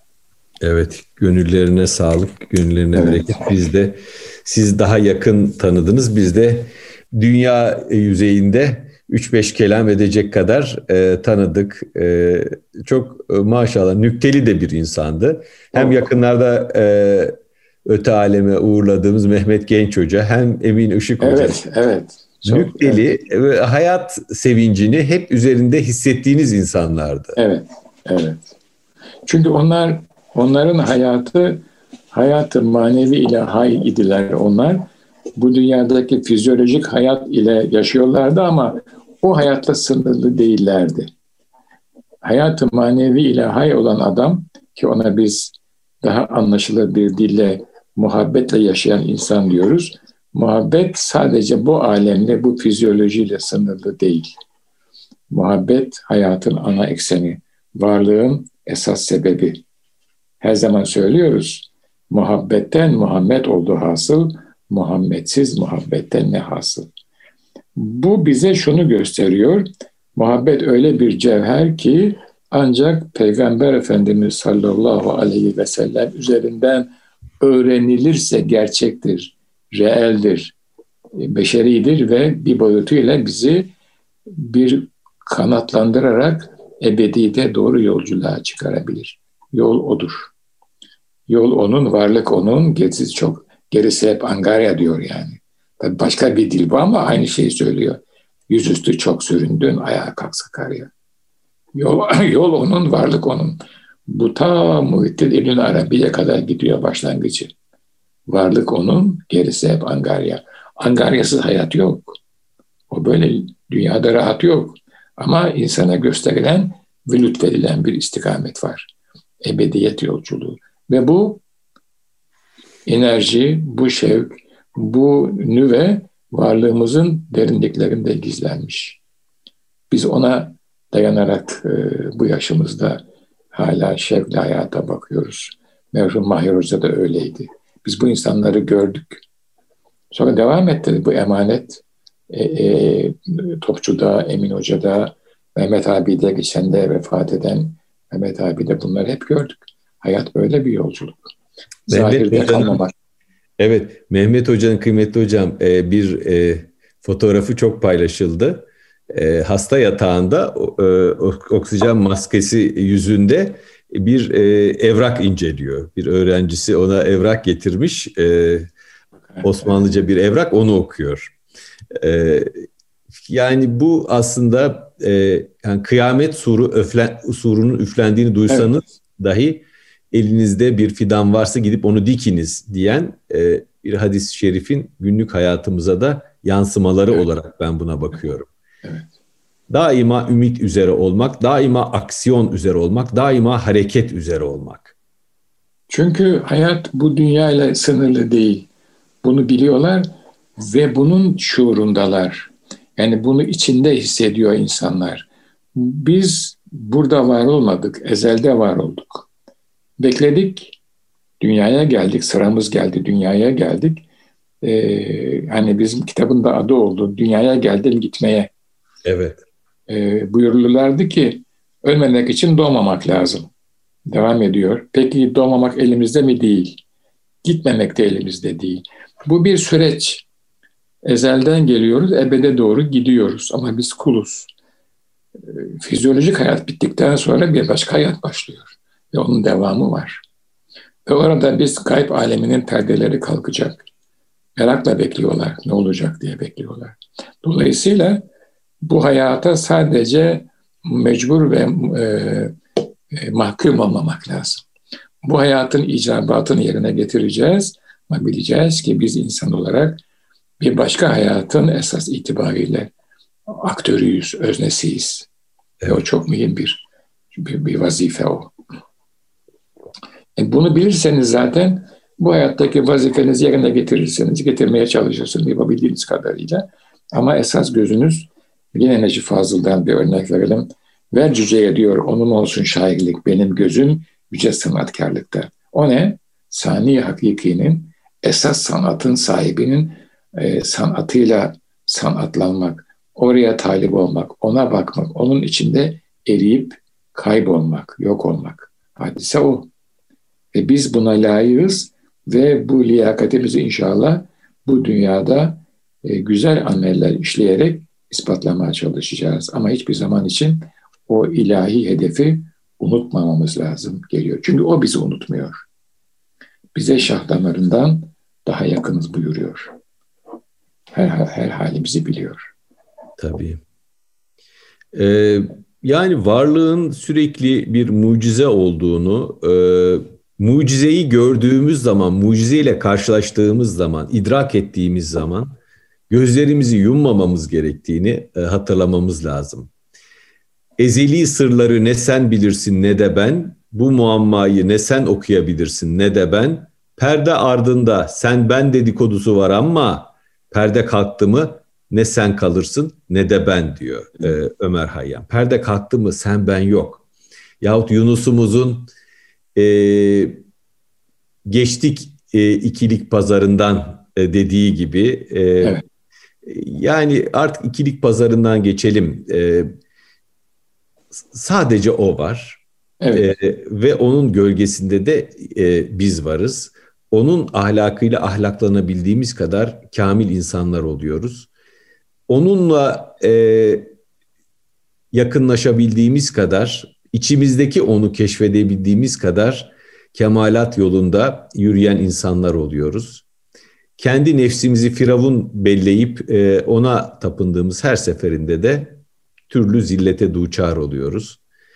Evet, gönüllerine sağlık, gönüllerine evet. bereket. Biz de siz daha yakın tanıdınız. Biz de dünya yüzeyinde 3-5 kelam edecek kadar e, tanıdık. E, çok e, maşallah nükteli de bir insandı. Hem yakınlarda e, öte aleme uğurladığımız Mehmet Genç Hoca hem Emin Işık Hoca. Evet, evet. Çok, nükteli evet. hayat sevincini hep üzerinde hissettiğiniz insanlardı. Evet, evet. Çünkü onlar onların hayatı hayatı manevi ile hay idiler onlar. Bu dünyadaki fizyolojik hayat ile yaşıyorlardı ama o hayatla sınırlı değillerdi. Hayatı manevi ile hay olan adam ki ona biz daha anlaşılır bir dille muhabbetle yaşayan insan diyoruz. Muhabbet sadece bu alemle, bu fizyolojiyle sınırlı değil. Muhabbet hayatın ana ekseni, varlığın esas sebebi. Her zaman söylüyoruz. Muhabbetten Muhammed oldu hasıl, Muhammedsiz muhabbetten ne hasıl. Bu bize şunu gösteriyor. Muhabbet öyle bir cevher ki ancak Peygamber Efendimiz sallallahu aleyhi ve sellem üzerinden öğrenilirse gerçektir, reeldir, beşeridir ve bir boyutuyla bizi bir kanatlandırarak ebedide doğru yolculuğa çıkarabilir. Yol odur. Yol onun, varlık onun, gerisi çok. Gerisi hep Angarya diyor yani. Tabii başka bir dil bu ama aynı şeyi söylüyor. Yüzüstü çok süründün, ayağa kalk Sakarya. Yol, yol onun, varlık onun. Bu ta Muhittin İbn Arabi'ye kadar gidiyor başlangıcı. Varlık onun, gerisi hep Angarya. Angaryasız hayat yok. O böyle dünyada rahat yok. Ama insana gösterilen ve lütfedilen bir istikamet var. Ebediyet yolculuğu. Ve bu enerji, bu şevk, bu nüve varlığımızın derinliklerinde gizlenmiş. Biz ona dayanarak e, bu yaşımızda hala şevkle hayata bakıyoruz. Merhum Mahir Hoca da öyleydi. Biz bu insanları gördük. Sonra devam etti bu emanet e, e, Topçu'da, Emin Hoca'da, Mehmet abi de geçen de vefat eden Mehmet abi de bunları hep gördük. Hayat böyle bir yolculuk. Zahirde kalmamak. Evet, Mehmet Hoca'nın kıymetli hocam e, bir e, fotoğrafı çok paylaşıldı. E, hasta yatağında oksijen maskesi yüzünde bir evrak inceliyor. Bir öğrencisi ona evrak getirmiş. Osmanlıca bir evrak onu okuyor. Yani bu aslında yani kıyamet suru öflen, surunun üflendiğini duysanız evet. dahi elinizde bir fidan varsa gidip onu dikiniz diyen e, bir hadis-i şerifin günlük hayatımıza da yansımaları evet. olarak ben buna bakıyorum. Evet. Daima ümit üzere olmak, daima aksiyon üzere olmak, daima hareket üzere olmak. Çünkü hayat bu dünyayla sınırlı değil. Bunu biliyorlar ve bunun şuurundalar. Yani bunu içinde hissediyor insanlar. Biz burada var olmadık, ezelde var olduk. Bekledik, dünyaya geldik, sıramız geldi, dünyaya geldik. Ee, hani bizim kitabın da adı oldu, dünyaya geldim gitmeye. Evet. Ee, buyururlardı ki, ölmemek için doğmamak lazım. Devam ediyor. Peki doğmamak elimizde mi? Değil. Gitmemek de elimizde değil. Bu bir süreç. Ezelden geliyoruz, ebede doğru gidiyoruz ama biz kuluz. Ee, fizyolojik hayat bittikten sonra bir başka hayat başlıyor ve onun devamı var. Ve orada biz kayıp aleminin perdeleri kalkacak. Merakla bekliyorlar, ne olacak diye bekliyorlar. Dolayısıyla bu hayata sadece mecbur ve e, e, mahkum olmamak lazım. Bu hayatın icabatını yerine getireceğiz ama bileceğiz ki biz insan olarak bir başka hayatın esas itibariyle aktörüyüz, öznesiyiz. Evet. Ve o çok mühim bir, bir, bir vazife o. E bunu bilirseniz zaten bu hayattaki vazifenizi yerine getirirsiniz, getirmeye çalışırsınız yapabildiğiniz kadarıyla. Ama esas gözünüz yine Necip Fazıl'dan bir örnek verelim. Ver cüceye diyor, onun olsun şairlik, benim gözüm yüce sanatkarlıkta. O ne? Sani Hakiki'nin, esas sanatın sahibinin e, sanatıyla sanatlanmak, oraya talip olmak, ona bakmak, onun içinde eriyip kaybolmak, yok olmak. Hadise o. Ve biz buna layığız ve bu liyakatimizi inşallah bu dünyada e, güzel ameller işleyerek ispatlamaya çalışacağız. Ama hiçbir zaman için o ilahi hedefi unutmamamız lazım geliyor. Çünkü o bizi unutmuyor. Bize şah damarından daha yakınız buyuruyor. Her, her halimizi biliyor. Tabii. Ee, yani varlığın sürekli bir mucize olduğunu, e, mucizeyi gördüğümüz zaman, mucizeyle karşılaştığımız zaman, idrak ettiğimiz zaman gözlerimizi yummamamız gerektiğini e, hatırlamamız lazım. Ezeli sırları ne sen bilirsin ne de ben, bu muammayı ne sen okuyabilirsin ne de ben, perde ardında sen ben dedikodusu var ama perde kalktı mı ne sen kalırsın ne de ben diyor e, Ömer Hayyam. Perde kalktı mı sen ben yok. Yahut Yunus'umuzun e, geçtik e, ikilik pazarından e, dediği gibi e, evet. Yani artık ikilik pazarından geçelim. E, sadece o var. Evet. E, ve onun gölgesinde de e, biz varız. Onun ahlakıyla ahlaklanabildiğimiz kadar kamil insanlar oluyoruz. Onunla e, yakınlaşabildiğimiz kadar, içimizdeki onu keşfedebildiğimiz kadar kemalat yolunda yürüyen insanlar oluyoruz. Kendi nefsimizi firavun belleyip e, ona tapındığımız her seferinde de türlü zillete duçar oluyoruz.